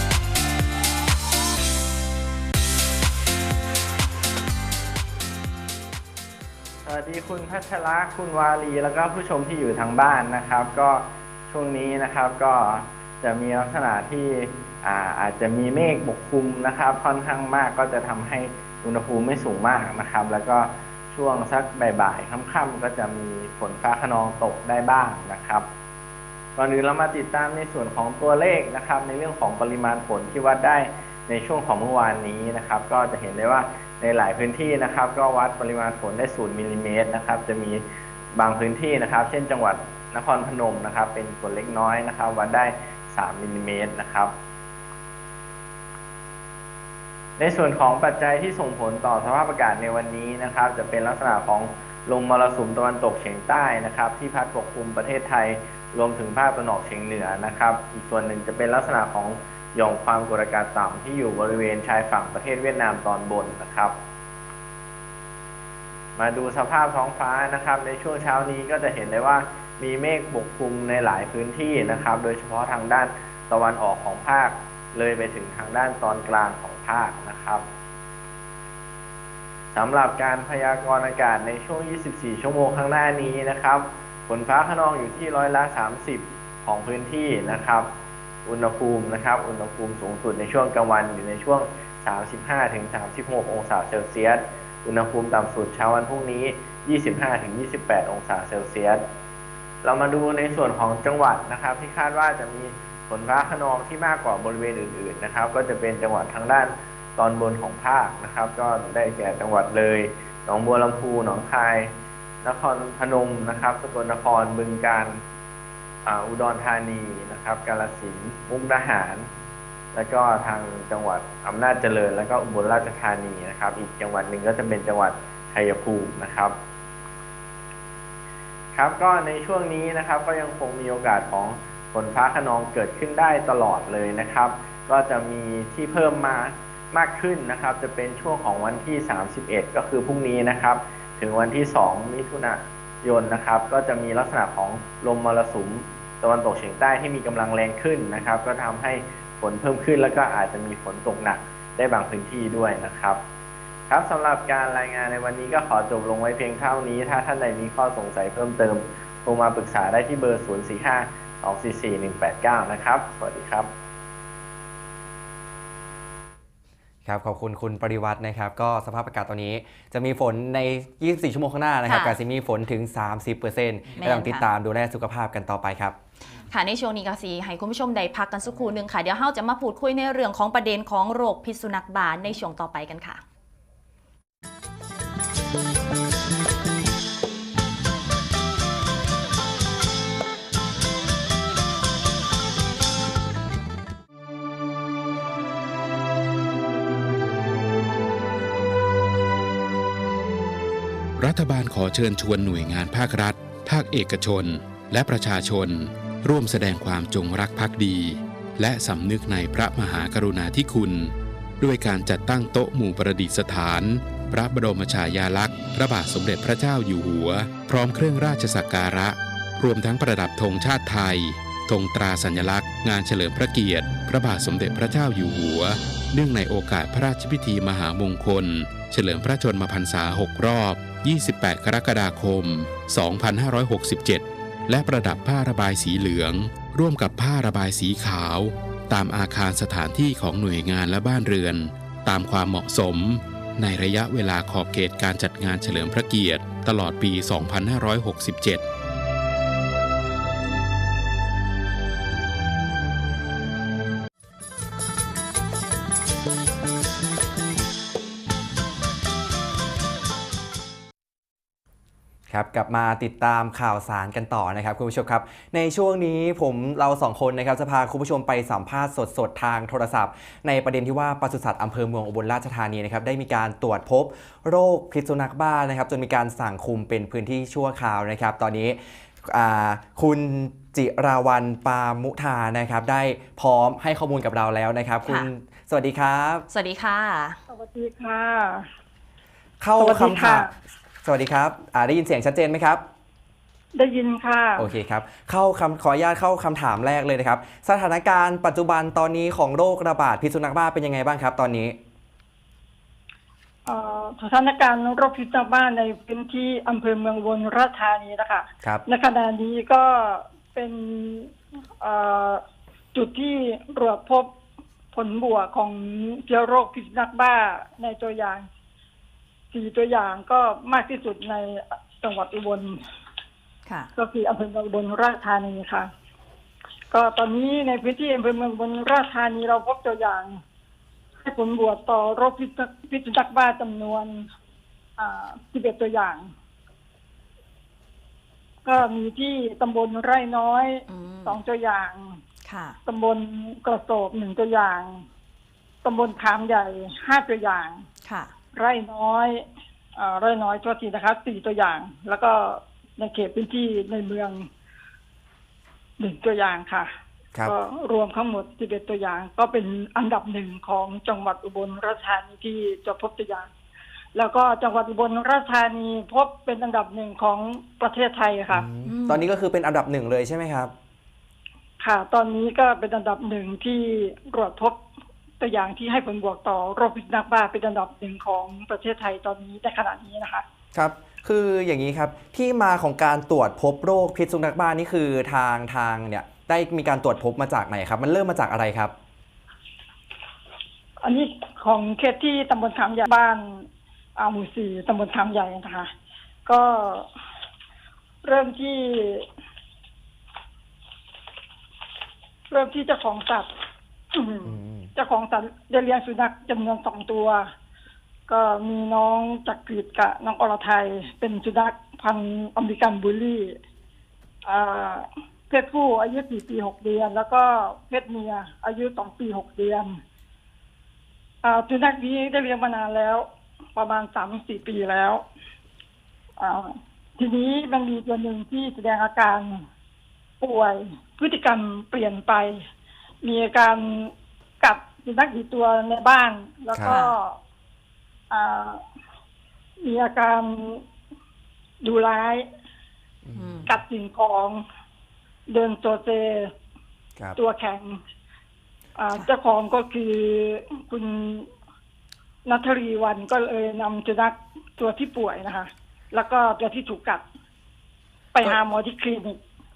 คุณพัชระคุณวาลีแล้วก็ผู้ชมที่อยู่ทางบ้านนะครับ ก็ช่วงนี้นะครับก็จะมีลักษณะที่อาอาจจะมีเมฆปกคลุมนะครับ ค่อนข้างมากก็จะทำให้อุณหภูมิไม่สูงมากนะครับ แล้วก็ช่วงสักบ่ายๆค่ำๆก็จะมีฝนฟ้าขนองตกได้บ้างนะครับก่อนอื่นเรามาติดตามในส่วนของตัวเลขนะครับ ในเรื่องของปริมาณฝนที่วัดได้ในช่วงของเมื่อวานนี้นะครับ ก็จะเห็นได้ว่า ในหลายพื้นที่นะครับ ก็วัดปริมาณฝนได้0มิลลิเมตรนะครับ จะมีบางพื้นที่นะครับ เช่นจังหวัดนครพนมนะครับ เป็นฝนเล็กน้อยนะครับ วัดได้ 3มิลลิเมตรนะครับ ในส่วนของปัจจัยที่ส่งผลต่อสภาพอากาศในวันนี้นะครับ จะเป็นลักษณะของลมมรสุมตะวันตกเฉียงใต้นะครับ ที่พัดปกคลุมประเทศไทยรวมถึงภาคตะวันออกเฉียงเหนือนะครับ อีกส่วนหนึ่งจะเป็นลักษณะของ หย่อมความกดอากาศต่ำที่อยู่บริเวณชายฝั่งประเทศเวียดนามตอนบนนะครับ มาดูสภาพท้องฟ้านะครับ ในช่วงเช้านี้ก็จะเห็นได้ว่ามีเมฆปกคลุมในหลายพื้นที่นะครับ โดยเฉพาะทางด้านตะวันออกของภาค เลยไปถึงทางด้านตอนกลางของภาคนะครับสำหรับการพยากรณ์อากาศในช่วง 24 ชั่วโมงข้างหน้านี้นะครับฝนฟ้าขนองอยู่ที่ร้อยละ 30 ของพื้นที่นะครับ อุณหภูมินะครับ อุณหภูมิสูงสุดในช่วงกลางวันอยู่ในช่วง 35-36 องศาเซลเซียส อุณหภูมิต่ำสุดเช้าวันพรุ่งนี้ 25-28 องศาเซลเซียส เรามาดูในส่วนของจังหวัดนะครับ ที่คาดว่าจะมีฝนฟ้าขนองที่มากกว่าบริเวณอื่น ๆ นะครับ ก็จะเป็นจังหวัดทางด้านตอนบนของภาคนะครับ ก็ได้แก่จังหวัดเลย หนองบัวลำพู หนองคาย นครพนมนะครับ สกลนคร บึงกาฬ อุดรธานีนะครับกาฬสินมุกดาหาร แล้วก็ทางจังหวัดอำนาจเจริญ แล้วก็อุบลราชธานีนะครับ อีกจังหวัดหนึ่งก็จะเป็นจังหวัดชัยภูมินะครับ ครับก็ในช่วงนี้นะครับก็ยังคงมีโอกาสของฝนฟ้าขนองเกิดขึ้นได้ตลอดเลยนะครับ ก็จะมีที่เพิ่มมามากขึ้นนะครับ จะเป็นช่วงของวันที่ 31 ก็คือพรุ่งนี้นะครับ ถึงวันที่ 2 มิถุนายนนะครับ ก็จะมีลักษณะของลมมรสุมะวันตกเฉียงใต้ที่มีกำลังแรงขึ้นนะครับ ก็ทำให้ฝนเพิ่มขึ้นแล้วก็อาจจะมีฝนตกหนักได้บางพื้นที่ด้วยนะครับ ครับสำหรับการรายงานในวันนี้ก็ขอจบลงไว้เพียงเท่านี้ ถ้าท่านใดมีข้อสงสัยเพิ่มเติมโทรมาปรึกษาได้ที่เบอร์ 045 244 189 นะครับ สวัสดีครับ ครับขอบคุณคุณปริวัตินะครับ ก็สภาพอากาศตอนนี้จะมีฝนใน 24 ชั่วโมงข้างหน้านะครับค่ะกาจะมีฝนถึง 30%เปอร์เซ็นต์แม่นต้องติดค่ะตามดูแลสุขภาพกันต่อไปครับ ค่ะในช่วงนี้ก็สีให้คุณผู้ชมได้พักกันสักครู่หนึ่งค่ะ เดี๋ยวเราจะมาพูดคุยในเรื่องของประเด็นของโรคพิษสุนัขบาในช่วงต่อไปกันค่ะ ฐบาลขอเชิญชวนหน่วยงานภาครัฐ ภาคเอกชน และประชาชน ร่วมแสดงความจงรักภักดี และสำนึกในพระมหากรุณาธิคุณ ด้วยการจัดตั้งโต๊ะหมู่ประดิษฐาน พระบรมฉายาลักษณ์ พระบาทสมเด็จพระเจ้าอยู่หัว พร้อมเครื่องราชสักการะ รวมทั้งประดับธงชาติไทยธงตราสัญลักษณ์ งานเฉลิมพระเกียรติ พระบาทสมเด็จพระเจ้าอยู่หัว เนื่องในโอกาสพระราชพิธีมหามงคล เฉลิมพระชนมพรรษา 6 รอบ 28 กรกฎาคม 2567 และประดับผ้าระบายสีเหลือง ร่วมกับผ้าระบายสีขาว ตามอาคารสถานที่ของหน่วยงานและบ้านเรือน ตามความเหมาะสม ในระยะเวลาขอบเขตการจัดงานเฉลิมพระเกียรติ ตลอดปี 2567 ครับกลับมาติดตามข่าวสารกันต่อนะครับคุณผู้ชมครับ ในช่วงนี้ผมเราสองคนนะครับจะพาคุณผู้ชมไปสัมภาษณ์สดๆ ทางโทรศัพท์ ในประเด็นที่ว่าปศุสัตว์อำเภอเมืองอุบลราชธานีนะครับได้มีการตรวจพบโรคพิษสุนัขบ้านะครับจนมีการสั่งคุมเป็นพื้นที่ชั่วคราวนะครับ ตอนนี้อ่าคุณจิราวันปามุทานะครับ ได้พร้อมให้ข้อมูลกับเราแล้วนะครับ คุณค่ะสวัสดีครับ สวัสดีค่ะ สวัสดีค่ะ เข้าสวัสดีคำถาค่ะม สวัสดีครับอ่าได้ยินเสียงชัดเจนไหมครับ ได้ยินค่ะ โอเคครับ เข้าคำขออนุญาตเข้าคำถามแรกเลยนะครับ สถานการณ์ปัจจุบันตอนนี้ของโรคระบาดพิษสุนัขบ้าเป็นยังไงบ้างครับ ตอนนี้เอ่อสถานการณ์โรคพิษสุนัขบ้าในพื้นที่อำเภอเมืองอุบนราชธานีนะคะครับในขณะนี้ก็เป็นเอ่อจุดที่ตรวจพบผลบวกของเชื้อโรคพิษสุนัขบ้าในตัวอย่าง สี่ตัวอย่างก็มากที่สุดในจังหวัดอุบลค่ะ ก็คืออำเภอเมืองอุบลราชธานีค่ะ ก็ตอนนี้ในพื้นที่อำเภอเมืองอุบลราชธานีเราพบตัวอย่าง ให้ผลบวกต่อโรคพิษพิษสุนัขบ้าจำนวนอ่า11ตัวอย่าง ก็มีที่ตำบลไร่น้อยอืมสองตัวอย่างค่ะตำบลกระโสบหนึ่งตัวอย่างตำบลขามใหญ่ห้าตัวอย่าง ค่ะ ไร่น้อยเอ่อไร่น้อยตัวทีนะคะสี่ตัวอย่าง แล้วก็ในเขตพื้นที่ในเมืองหนึ่งตัวอย่างค่ะครับก็รวมทั้งหมด 11 ตัวอย่าง ก็เป็นอันดับหนึ่งของจังหวัดอุบลราชธานีที่จะพบตัวอย่าง แล้วก็จังหวัดอุบลราชธานีพบเป็นอันดับหนึ่งของประเทศไทยค่ะอืมตอนนี้ก็คือเป็นอันดับหนึ่งเลยใช่ไหมครับ ค่ะ ตอนนี้ก็เป็นอันดับหนึ่งที่ตรวจพบ ตัวอย่างที่ให้ผลบวกต่อโรคพิษสุนัขบ้าเป็นอันดับหนึ่งของประเทศไทยตอนนี้ในขณะนี้นะคะ ครับ คืออย่างนี้ครับที่มาของการตรวจพบโรคพิษสุนัขบ้านี่คือทางทางเนี่ยได้มีการตรวจพบมาจากไหนครับ มันเริ่มมาจากอะไรครับ อันนี้ของเคสที่ตำบลขามใหญ่บ้านอาหมู่สี่ตำบลขามใหญ่นะคะ ก็เริ่มที่ เริ่มที่เจ้าของสัตว์อืม เจ้าของสัตว์ได้เลี้ยงสุนัขจำนวนสองตัว ก็มีน้องจักรีดกับน้องอรไทยเป็นสุนัขพันธุ์อเมริกันบูลลี่เพศผู้อายุสี่ปีหกเดือน แล้วก็เพศเมีย อายุสองปีหกเดือนสุนัขนี้ได้เลี้ยงมานานแล้ว ประมาณสามสี่ปีแล้วทีนี้มันมีตัวหนึ่งที่แสดงอาการป่วยพฤติกรรมเปลี่ยนไป มีอาการ สุนัขอีกตัวในบ้าน แล้วก็ครับอ่ามีอาการดูร้ายอืมกัดสิ่งของ เดินตัวเซครับตัวแข็งอ่าเจ้าของก็คือคุณนัทรีวันก็เลยนำสุนัขตัวที่ป่วยนะคะ แล้วก็ตัวที่ถูกกัด ไปหาหมอที่คลินิก